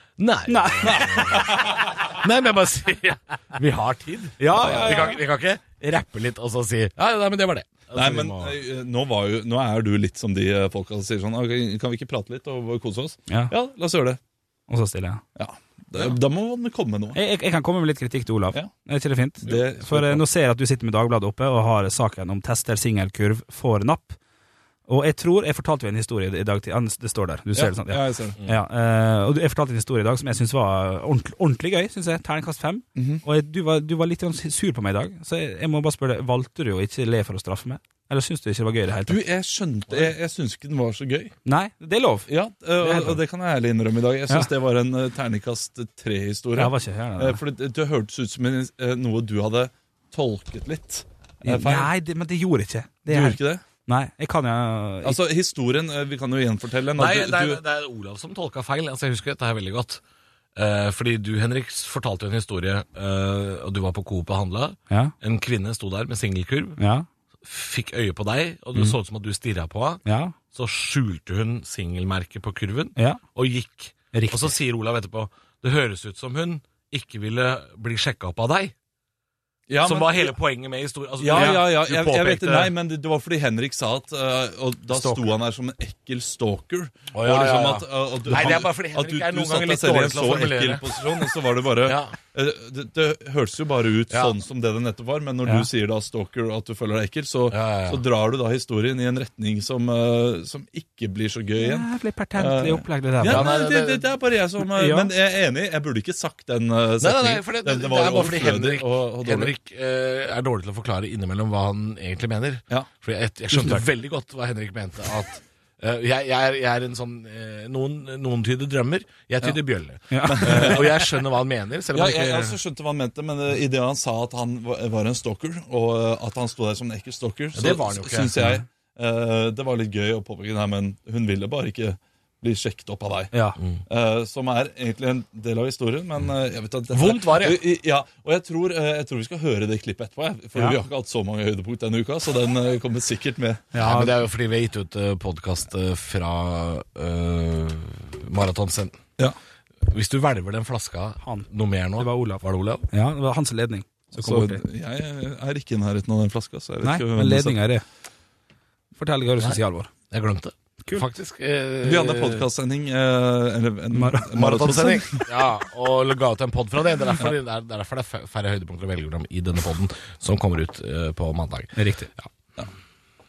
Nei. Nei. men jeg bare sier Vi har tid. Ja, ja, Vi, ja. kan, vi kan ikke rappe litt og så si Ja, nei, men det var det. Altså, Nei, vi men må- eh, nå, var jo, nå er jo du litt som de eh, folka som sier sånn «Ok, Kan vi ikke prate litt og kose oss? Ja. ja la oss gjøre det. Og så stiller jeg. Ja, Da, da må man komme med noe. Jeg, jeg. Jeg kan komme med litt kritikk til Olav. Ja. Er ikke det fint? Det- For eh, nå ser jeg at du sitter med Dagbladet oppe og har saken om tester singelkurv for napp. Og jeg tror Jeg fortalte jo en historie i dag til Han- Det står der. Du ser det sånn, sant? Ja, jeg ser det. Ja, eh, og du- Jeg fortalte en historie i dag som jeg syntes var ordentlig, ordentlig gøy. Synes jeg, Terningkast fem. Mhm. Og jeg, du, var, du var litt grann sur på meg i dag, så jeg, jeg må bare spørre deg Valgte du å ikke le for å straffe meg? Eller syns du ikke det var gøy i det hele Du, tatt? jeg skjønte Jeg, jeg syns ikke den var så gøy. Nei, det er lov. Ja, eh, helt og, bra. og det kan jeg ærlig innrømme i dag. Jeg syns Ja. det var en eh, terningkast tre-historie. Jeg var ikke her, Eh, For det, det hørtes ut som en, eh, noe du hadde tolket litt. eh, Feil. Nei, det, men det gjorde jeg ikke. du Det er, gjorde ikke det? Nei, jeg kan jo Altså, historien eh, Vi kan jo gjenfortelle den. da. Nei, Du- det er, du- det er Olav som tolka feil. Altså, jeg husker dette her veldig godt. Eh, fordi du, Henrik, fortalte jo en historie, eh, og du var på Coop og handla. Ja, En kvinne sto der med singelkurv, ja, fikk øye på deg, og Mm. det så ut som at du stirra på henne. ja. Så skjulte hun singelmerket på kurven ja. og gikk. Riktig. Og så sier Olav etterpå det høres ut som hun ikke ville bli sjekka opp av deg. ja, som men- var hele poenget med historien. Altså, ja, du- ja, ja, du jeg, jeg vet det, påpekte- nei, men det, det var fordi Henrik sa at eh, Og da Stalker. sto han der som en ekkel stalker. Å, ja, og liksom ja, ja. At, eh, og du, Nei, det er bare fordi at du, Henrik er du noen satte ganger deg litt selv i en dårlig til å så ekkel formulere. posisjon, og så var det bare Ja. eh, det, det hørtes jo bare ut Ja. sånn som det det nettopp var, men når Ja. du sier da stalker og at du føler deg ekkel, så, Ja, ja, ja. så drar du da historien i en retning som, eh, som ikke blir så gøy igjen. Jævlig pertentlig opplegg, det der. Ja, Ja, nei, nei, det, det- det, det er bare jeg som eh, Ja. Men jeg er enig, jeg burde ikke sagt den eh, Nei, nei, setningen. nei, for det, det, Den- den er bare fordi overflødig Henrik, og- og dårlig. Henrik eh, er dårlig til å forklare innimellom hva han egentlig mener. Ja. For jeg, jeg skjønte Tusen takk. veldig godt hva Henrik mente. At eh, jeg, jeg, er, jeg er en sånn eh, noen, noen tyder drømmer, jeg tyder bjølle. Eh, og jeg skjønner hva han mener, selv om Ja, han jeg, jeg ikke også skjønte hva han mente, men eh, i det han sa at han var, var en stalker, og eh, at han sto der som en ekkel stalker, så det var han jo ikke. syns jeg eh, det var litt gøy å påpeke det her, men hun ville bare ikke bli sjekket opp av deg. Ja. Eh, som er egentlig en del av historien, men eh, jeg vet at dette- Vondt var det. I- i- Ja, og jeg tror, eh, jeg tror vi skal høre det klippet etterpå, jeg, for Ja. vi har ikke hatt så mange høydepunkt denne uka, så den eh, kommer sikkert med. ja, men Det er jo fordi vi har gitt ut uh, podkast fra uh, Maratonsenden. Ja. Hvis du hvelver den flaska Han. noe mer nå Det var Olav. Var det Olav? ja, det var hans ledning. som kom Så borti. jeg eh, er ikke i nærheten av den flaska. Så jeg vet Nei, ikke hvem men det er. ledninga er det. Fortell hva du syns i alvor. Jeg glemte det. Faktisk. eh, Vi hadde en podkastsending eh, eller en- Mar- en Maratonsending. Ja, og ga ut en pod fra det. Det er derfor det er, det er derfor det er fæ- færre høydepunkter å velge mellom i denne poden som kommer ut eh, på mandag. Riktig.